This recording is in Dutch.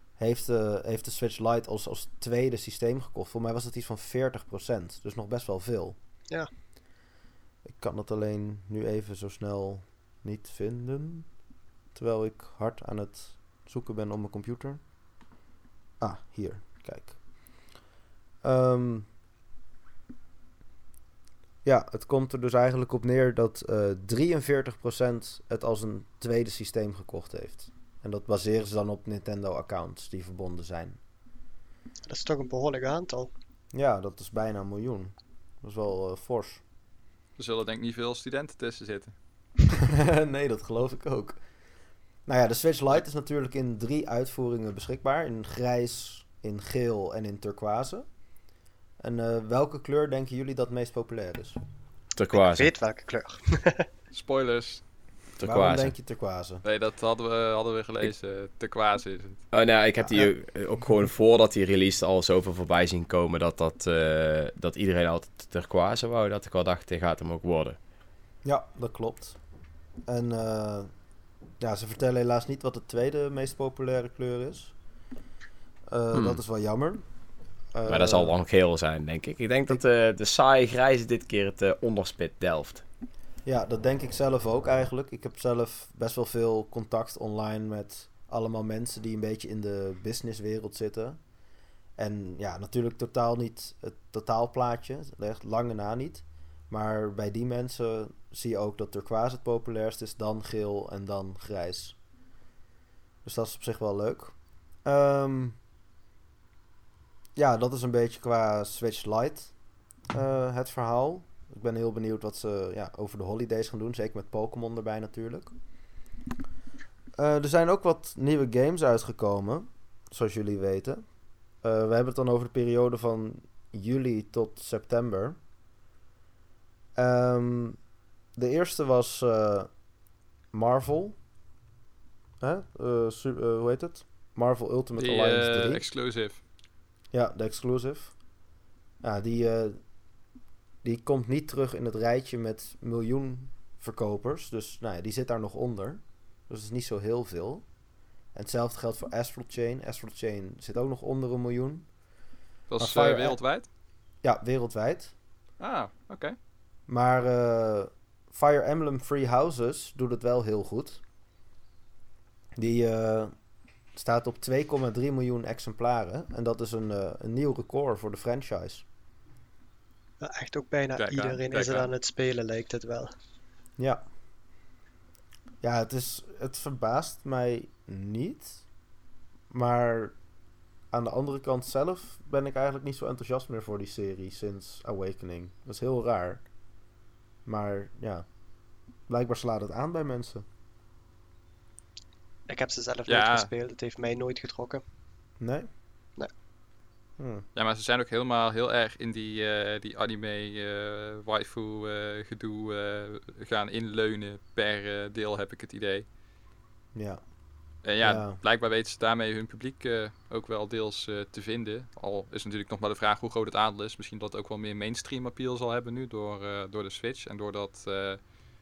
heeft de, heeft de Switch Lite als, als tweede systeem gekocht. Voor mij was het iets van 40 procent. Dus nog best wel veel. Ja. Ik kan het alleen nu even zo snel niet vinden. Terwijl ik hard aan het zoeken ben op mijn computer. Ah, hier. Kijk. Ehm, ja, het komt er dus eigenlijk op neer dat eh 43% het als een tweede systeem gekocht heeft. En dat baseren ze dan op Nintendo-accounts die verbonden zijn. Dat is toch een behoorlijk aantal. Ja, dat is bijna een miljoen. Dat is wel eh, fors. Er zullen denk ik niet veel studenten tussen zitten. nee, dat geloof ik ook. Nou ja, de Switch Lite is natuurlijk in drie uitvoeringen beschikbaar. In grijs, in geel en in turquoise. En eh, welke kleur denken jullie dat het meest populair is? Ik Turquoise. weet welke kleur. Spoilers. Waarom Turquoise. denk je turquoise? Nee, dat hadden we, hadden we gelezen. Turquoise is het. Oh, nou, ik heb die ook- ook gewoon voordat die release al zoveel voorbij zien komen dat, dat, eh, dat iedereen altijd turquoise wou. Dat ik wel dacht, dit gaat hem ook worden. Ja, dat klopt. En eh, ja, ze vertellen helaas niet wat de tweede meest populaire kleur is. Eh, Hmm. Dat is wel jammer. Maar dat zal dan geel zijn, denk ik. Ik denk dat eh, de saaie grijze dit keer het eh, onderspit delft. Ja, dat denk ik zelf ook eigenlijk. Ik heb zelf best wel veel contact online met allemaal mensen die een beetje in de businesswereld zitten. En ja, natuurlijk totaal niet het totaalplaatje. Echt lange na niet. Maar bij die mensen zie je ook dat turquoise het populairst is, dan geel en dan grijs. Dus dat is op zich wel leuk. Ehm, ja, dat is een beetje qua Switch Lite uh, het verhaal. Ik ben heel benieuwd wat ze ja, over de holidays gaan doen. Zeker met Pokémon erbij natuurlijk. Uh, er zijn ook wat nieuwe games uitgekomen. Zoals jullie weten. Uh, we hebben het dan over de periode van juli tot september. Um, de eerste was uh, Marvel. Hè? hoe heet het? Marvel Ultimate die, Alliance 3. exclusive. Ja, de exclusive. Ja, die, die komt niet terug in het rijtje met miljoen verkopers. Dus nou ja, die zit daar nog onder. Dus dat is niet zo heel veel. En hetzelfde geldt voor Astral Chain. Astral Chain zit ook nog onder een miljoen. Dat is uh, wereldwijd? Ja, wereldwijd. Ah, oké. Maar uh, Fire Emblem Free Houses doet het wel heel goed. Die uh, staat op 2,3 miljoen exemplaren. En dat is een, een nieuw record voor de franchise. Ja, echt ook bijna kijk iedereen aan, is er aan. aan het spelen, lijkt het wel. Ja. Ja, het, is, het verbaast mij niet. Maar aan de andere kant zelf ben ik eigenlijk niet zo enthousiast meer voor die serie sinds Awakening. Dat is heel raar. Maar ja, blijkbaar slaat het aan bij mensen. Ik heb ze zelf ja. nooit gespeeld. Het heeft mij nooit getrokken. Nee? Nee. Hmm. Ja, maar ze zijn ook helemaal heel erg in die, uh, die anime uh, waifu uh, gedoe gaan inleunen per deel, heb ik het idee. Ja. En ja, ja, blijkbaar weten ze daarmee hun publiek ook wel deels te vinden. Al is natuurlijk nog maar de vraag hoe groot het aandeel is. Misschien dat het ook wel meer mainstream appeal zal hebben nu door, door de Switch. En doordat